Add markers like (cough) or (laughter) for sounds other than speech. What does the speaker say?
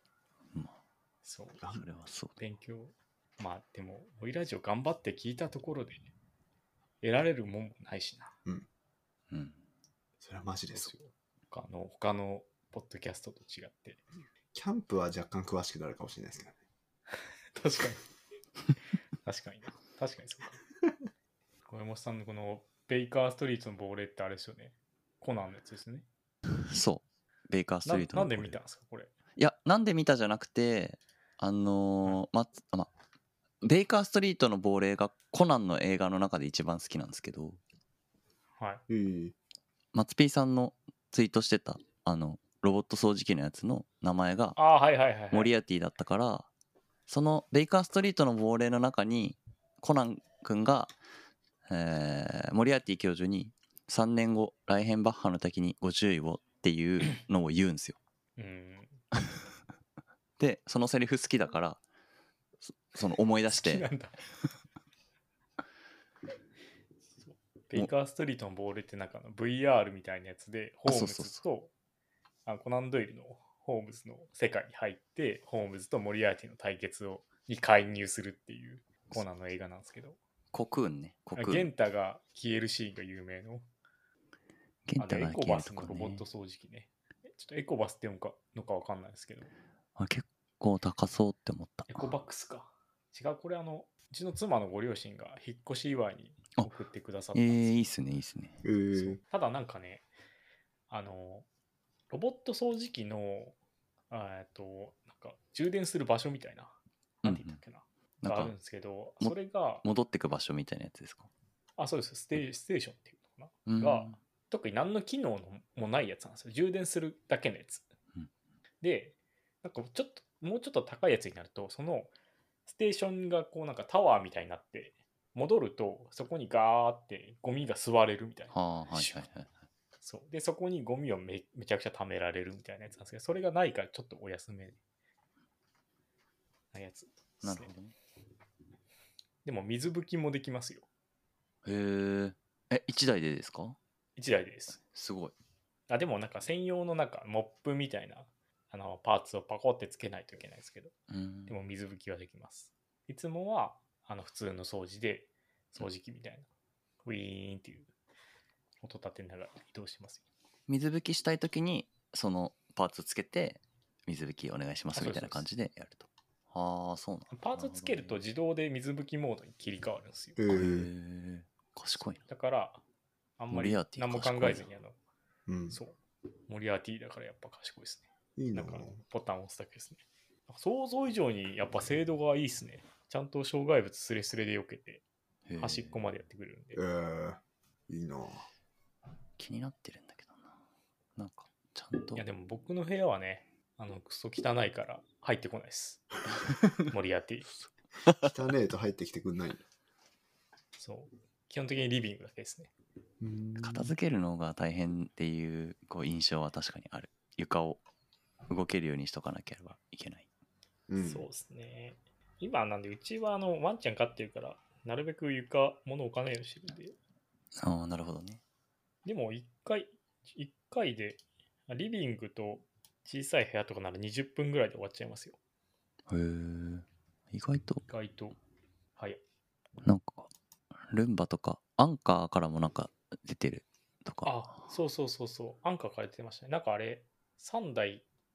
うん。まそう。あ、頑それはそう勉強。まあでも、オイラジオ頑張って聞いたところで、得られるもんもないしな。だ。うん。それはマジですよ。他の、他のポッドキャストと違って。キャンプは若干詳しくなるかもしれないですけどね。確かに。 (laughs) 確かにな。確かにそうか。小山さんのこの、ベイカーストリートの亡霊ってあれですよね。コナンのやつですね。そう。ベイカースなトリートのなんで見たんこですか、これ。れいや、なんで見たじゃなくて、あのーまあま、ベイカーストリートの亡霊がコナンの映画の中で一番好きなんですけど、はい。ええマツピーさんのツイートしてた、あの、ロボット掃除機のやつの名前がああー、はいはいはい、はい。モリアティだったから、そのベイカーストリートの亡霊の中に、コナン君が、えーモリアティ教授に3年後、ライヘンバッハの滝にご注意をっていうのを言うん (laughs) ですよ。うん。で、そのセリフ好きだから、そその思い出し好きなて、ん (laughs) だそうベイカーストリートのボールってなんかあの VR みたいなやつでホあーそムうそうズとあコナンドイルのホームズの世界に入ってホームズとモリアーティの対決をに介入するっていうコーナーの映画なんですけどコクーンね、コクゲーンン。タが消えるシーンが有名のゲあンタのエがコ消えバるとスのこロボッねト。掃除機ねえちょっとエコバスって読むかのかわかんないですけどあ結構高そうって思ったエ。コバックスか違うこれあのうちの妻のご両親が引っ越し祝いに送ってくださっえたんですけどー、いいっすね、いいっすね。えそうただなんかねあのロボット掃除機のあえっとなんか充電する場所みたいなうなんうんんて言ったっけな,、ながんあるかん、ですけどもそれが戻ってく場所みたいなやつですか。あそうですステーステーションっていうのかうんな、が特に何の機能のもないやつなんですよ充電するだけのやつ、うんでなんかちょっともうちょっと高いやつになるとそのステーションがこうなんかタワーみたいになって戻るとそこにガーってゴミが吸われるみたいなはあ、はいはいはい。そう。で、そこにゴミをめめちゃくちゃ貯められるみたいなやつなんですけど、それがないからちょっとお休めなやつですなねるほどね。でも水拭きもできますよ。へーえ、1台でですか1台です。すごい。あ、でもなんか専用のなんかモップみたいなあのパーツをパコってつけないといけないですけど、うんでも水拭きはできます。いつもはあの普通の掃除で掃除機みたいな、ウィーンっていう音立てながら移動してますよ。水拭きしたい時にそのパーツつけて水拭きお願いしますみたいな感じでやるとはあそうなんだパーツつけると自動で水拭きモードに切り替わるんですよ。えへええ賢いなだから、あんまモりリアーティ何も考えずに、あの、うん。そう、モリアーティだからやっぱ賢いですいいね。ななんか、ボタンを押すだけですね。想像以上にやっぱ精度がいいですね。ちゃんと障害物すれすれで避けて、へー端っこまでやってくれるんでえ。えいいな気になってるんだけどななんかちゃんといや、でも僕の部屋はね、あの、クソ汚いから入ってこない (laughs) です。モリアーティ。汚えと入ってきてくん (laughs) ないそう。基本的にリビングだけですね。片付けるのが大変っていうこう印象は確かにある床を動けるようにしとかなければいけないうんそうですね。今なんで、うちはあの、ワンちゃん飼ってるから、なるべく床、物置かないようにしてるんで、ああなるほどねでも1回、一回で、あリビングと小さい部屋とかなら20分ぐらいで終わっちゃいますよ。へえ意外と意外と。はい。なんかルンバとかアンカーからもなんか出てるとかあ、そうそうそうそう。アンカーから出てましたね。なんかあれ、3台